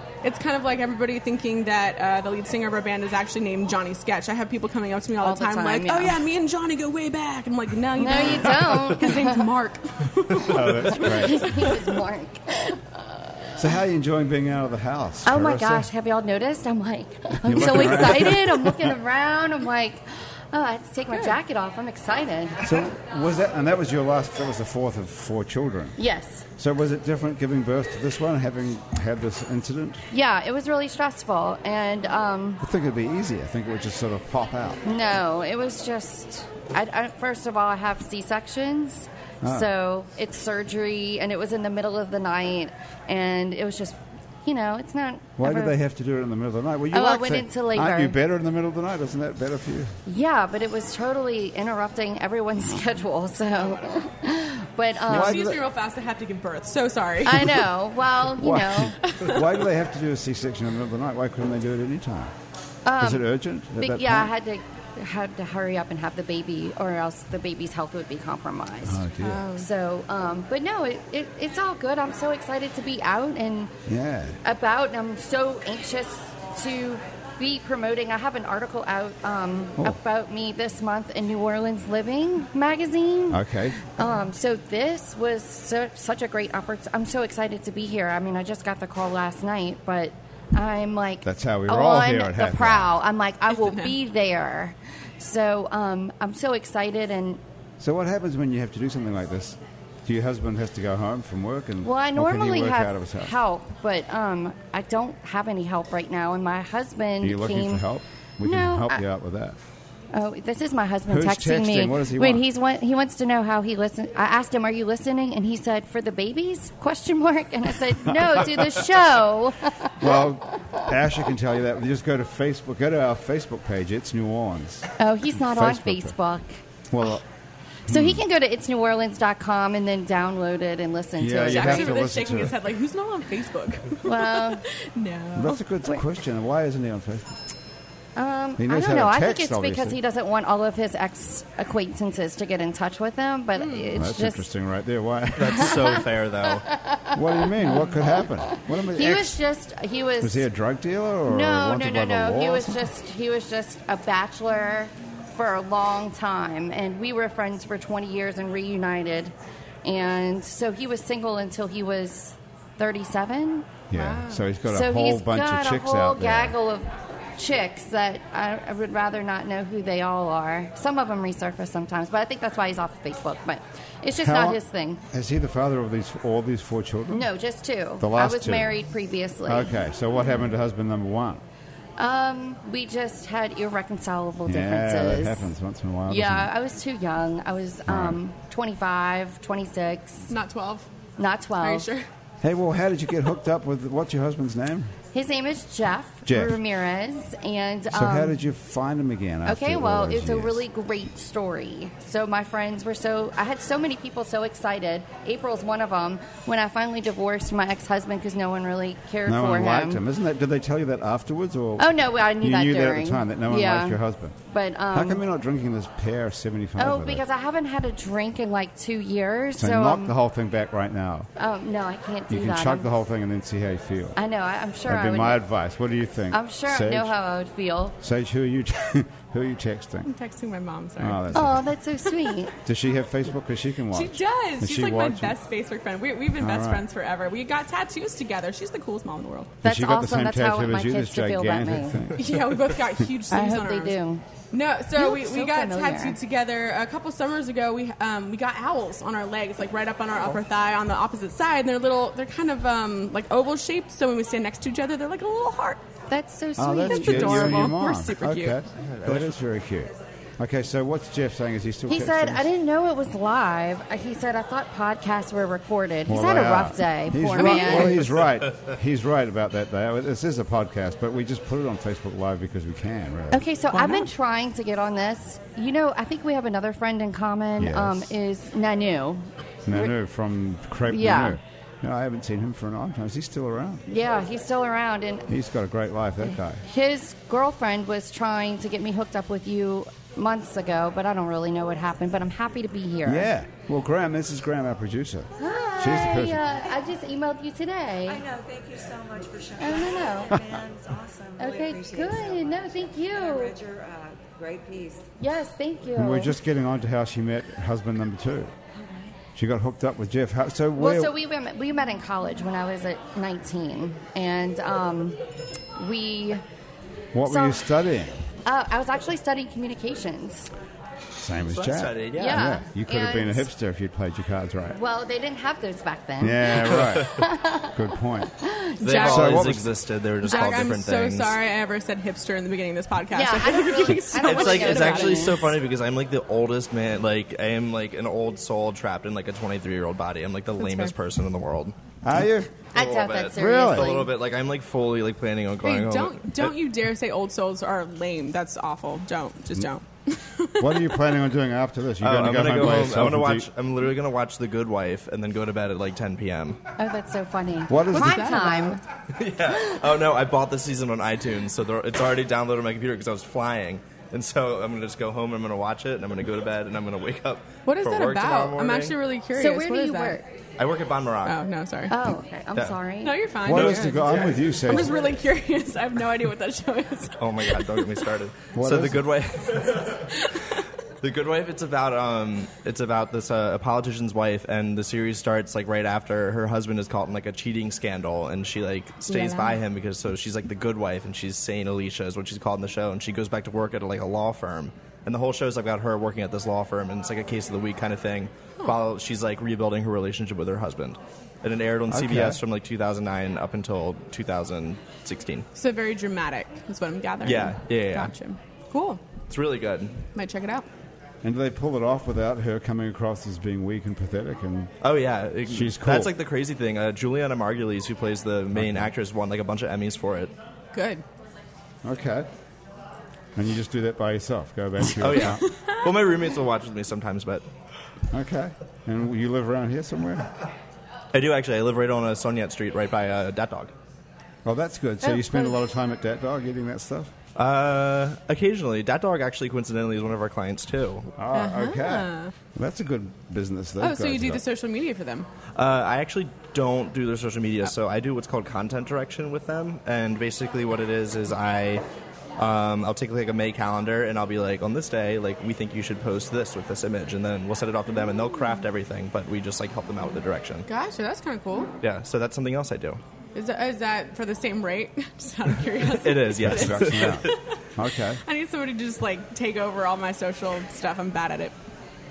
It's kind of like everybody thinking that uh, the lead singer of our band is actually named Johnny Sketch. I have people coming up to me all, All the time, like, yeah. "Oh yeah, me and Johnny go way back." I'm like, "No, you No, don't. you don't. His name's Mark." Oh, that's great. His name is Mark. So, how are you enjoying being out of the house? Oh my Carissa? gosh, have y'all noticed? I'm like, I'm You're so looking around. excited. I'm looking around. I'm like, oh, I have to take my jacket off. I'm excited. So, was that, and that was your last, that was the fourth of four children. Yes. So, was it different giving birth to this one, having had this incident? Yeah, it was really stressful. And um, I think it'd be easy. I think it would just sort of pop out. no, it was just, I, I, first of all, I have C sections. Ah. So it's surgery, and it was in the middle of the night. And it was just, you know, it's not. Why ever- did they have to do it in the middle of the night? Well, you Oh, I like went to- into labor. Aren't you better in the middle of the night? Isn't that better for you? Yeah, but it was totally interrupting everyone's schedule. So, but Why um, do Excuse they- me, real fast. I have to give birth. So sorry. I know. Well, you know. Why, why do they have to do a C-section in the middle of the night? Why couldn't they do it any time? Is it urgent? at But that Um, yeah, I point? had to had to hurry up and have the baby, or else the baby's health would be compromised. Oh, dear. So, um, but no, it, it, it's all good. I'm so excited to be out and Yeah. about. and I'm so anxious to be promoting. I have an article out um, Oh. about me this month in New Orleans Living magazine. Okay. Um, so this was su- such a great opportunity. I'm so excited to be here. I mean, I just got the call last night, but I'm like, That's how we roll on here at the Half prowl. I'm like, I will be there. So um, I'm so excited, and So what happens when you have to do something like this? Do your husband has to go home from work and Well, I or can he normally work out of have his house? help, but um, I don't have any help right now. And my husband Are you looking came. for help? We No, can help I- you out with that. Oh, this is my husband Who's texting, me. texting? What does he Wait, want? he's want, he wants to know how he listen. I asked him, "Are you listening?" And he said, "For the babies?" Question mark. And I said, "No, to the show." Well, Asher can tell you that. You just go to Facebook. Go to our Facebook page. It's New Orleans. oh, he's not on Facebook. Hmm. Facebook. Well, So he can go to itsneworleans.com and then download it and listen Yeah, to it. you Jack's have over to there listen shaking to his it. head like, who's not on Facebook? Well, no. that's a good question. Why isn't he on Facebook? Um, He I knows how don't to know. I think text, it's because obviously. he doesn't want all of his ex acquaintances to get in touch with him. But it's Hmm. That's just interesting, right there. Why? That's so fair, though. what do you mean? What could happen? What am I, he ex- was just he was, was he a drug dealer or no no wanted no by the no law he or was something? just he was just a bachelor for a long time, and we were friends for 20 years and reunited, and so he was single until he was 37. Yeah. So he's got a so whole he's bunch got of chicks a whole out there. gaggle of chicks that I, I would rather not know who they all are. Some of them resurface sometimes, but I think that's why he's off of Facebook. But it's just How- not his thing. Is he the father of these all these four children? No, just two. The last I was two. married previously. Okay. So what happened to husband number one? Um, we just had irreconcilable Yeah, differences. that happens once in a while. Yeah, doesn't I was too young. I was um, 25, 26, Not 12. not 12. Are you sure? it? Hey, well, how did you get hooked up with what's your husband's name? His name is Jeff, Jeff. Ramirez, and So um, how did you find him again? After Okay, all well, those it's a years? really great story. So my friends were so I had so many people so excited. April's one of them. When I finally divorced my ex-husband because no one really cared no for one him. liked him, isn't that? Did they tell you that afterwards, or Oh no, well, I knew you that knew during. that at the time that no one yeah. liked your husband? But um, how come you're not drinking this pear seventy five? Oh, because I haven't had a drink in like two years. so, So, knock um, the whole thing back right now. um, no, I can't do You can that. chug I'm- the whole thing and then see how you feel. I know. I, I'm sure I That'd be would. my advice. What do you think? I'm sure I Sage? know how I would feel. Sage, who are you? who are you texting? I'm texting my mom, sorry. Oh, that's Oh, that's so sweet. Does she have Facebook? Because she can watch. She does. Is She's she like watching? my best Facebook friend. We, we've been best right. friends forever. We got tattoos together. She's the coolest mom in the world. Has That's she got the awesome. same That's how I tattoo want as my you, kids this to feel about gigantic me. thing? Yeah, we both got huge. I sleeves hope on they ours. do. No, You so look we, we so got familiar. tattooed together a couple summers ago. We um, we got owls on our legs, like right up on our upper thigh on the opposite side. And they're little, they're kind of um, like oval shaped. So when we stand next to each other, they're like a little heart. That's so sweet. Oh, that's That's cute. You and your adorable. mom. We're super okay. cute. That is very cute. Okay, so what's Jeff saying? Is he still? He texting said, us? "I didn't know it was live." Uh, He said, "I thought podcasts were recorded." He's Well, had a they rough are. day. He's poor right. man. Well, he's right. He's right about that. Though this is a podcast, but we just put it on Facebook Live because we can. Really. Okay, so Why I've been not? trying to get on this. You know, I think we have another friend in common. Yes. Um, is Nanu? Nanu from Crepe Yeah. Nanu. No, I haven't seen him for a long time. Is he still around? Yeah, he's still around, and He's got a great life. That guy. his girlfriend was trying to get me hooked up with you months ago, but I don't really know what happened. But I'm happy to be here. Yeah. Well, Graham, this is Graham, our producer. Hi, She's the person. Uh, I just emailed you today. I know. Thank you so much for showing Oh, us no, that, no. man. It's awesome. Really Okay, appreciate it good. so much. no, thank I you. read your uh, great piece. Yes, thank you. And we're just getting on to how she met husband number two. She got hooked up with Jeff. How, so where? Well, so we were, we met in college when I was at 19, and um, we what were so- you studying? uh, I was actually studying communications. Same as So I Jack. studied, yeah. Yeah. You could have been a And- hipster if you'd played your cards right. Well, they didn't have those back then. Yeah, right. Good point. They Jack- So always what was- existed. They were just Jack, called I'm different so things. sorry I ever said hipster in the beginning of this podcast. Yeah, I I think don't we're really- getting I so don't much really It's like know shit it's about actually it. so funny because I'm like the oldest man. Like I am like an old soul trapped in like a 23 year old body. I'm like the lamest fair. person in the world. Are you? A I little doubt bit. that Really? seriously. A little bit. Like I'm like fully like planning on going Hey, home. don't don't you dare say old souls are lame. That's awful. Don't just don't. What are you planning on doing after this? You're Oh, going to I'm go gonna home go by home. yourself I'm gonna and do- watch. I'm literally gonna watch The Good Wife and then go to bed at like 10 p.m. Oh, that's so funny. What is prime that time? yeah. Oh no, I bought the season on iTunes, so they're- it's already downloaded on my computer because I was flying. And so I'm gonna just go home. and I'm gonna watch it, and I'm gonna go to bed, and I'm gonna wake up. What is for that work tomorrow about? I'm morning. actually really curious. So where What do is you that? work? I work at Bon Maroc. Oh no, sorry. Oh, okay. I'm Yeah. sorry. No, you're fine. What You're else good. to go? I'm with you, Sam. I'm just really curious. I have no idea what that show is. Oh my god, don't get me started. What so is the it? good wife. the good wife. It's about um, it's about this uh, a politician's wife, and the series starts like right after her husband is caught in like a cheating scandal, and she like stays Yeah. by him because so she's like the good wife, and she's Saint Alicia is what she's called in the show, and she goes back to work at like a law firm. And the whole show is about her working at this law firm, and it's like a case of the week kind of thing, while she's like rebuilding her relationship with her husband. And it aired on CBS from like 2009 up until 2016. So very dramatic is what I'm gathering. Yeah, yeah, yeah. Gotcha. Cool. It's really good. Might check it out. And do they pull it off without her coming across as being weak and pathetic? And Oh yeah, It- She's cool. That's like the crazy thing. Uh, Juliana Margulies, who plays the main actress, won like a bunch of Emmys for it. Good. okay, and you just do that by yourself. Go back to your Oh yeah. account. well, my roommates will watch with me sometimes, but Okay, and you live around here somewhere. I do actually. I live right on uh, Soniat Street, right by uh, Dat Dog. Oh, that's good. So Oh, you spend a well- lot of time at Dat Dog eating that stuff. Uh, occasionally, Dat Dog actually coincidentally is one of our clients too. Oh, okay. Well, that's a good business. Though. Uh-huh. Oh, so you do the social media for them? Uh, I actually don't do their social media, so I do what's called content direction with them. And basically, what it is is I. Um, I'll take like a May calendar and I'll be like, on this day, like we think you should post this with this image, and then we'll send it off to them, and they'll craft everything. But we just like help them out with the direction. Gotcha. That's kind of cool. Yeah, so that's something else I do. Is that, is that for the same rate? just out of curiosity. It is, yes. Okay. I need somebody to just like take over all my social stuff. I'm bad at it.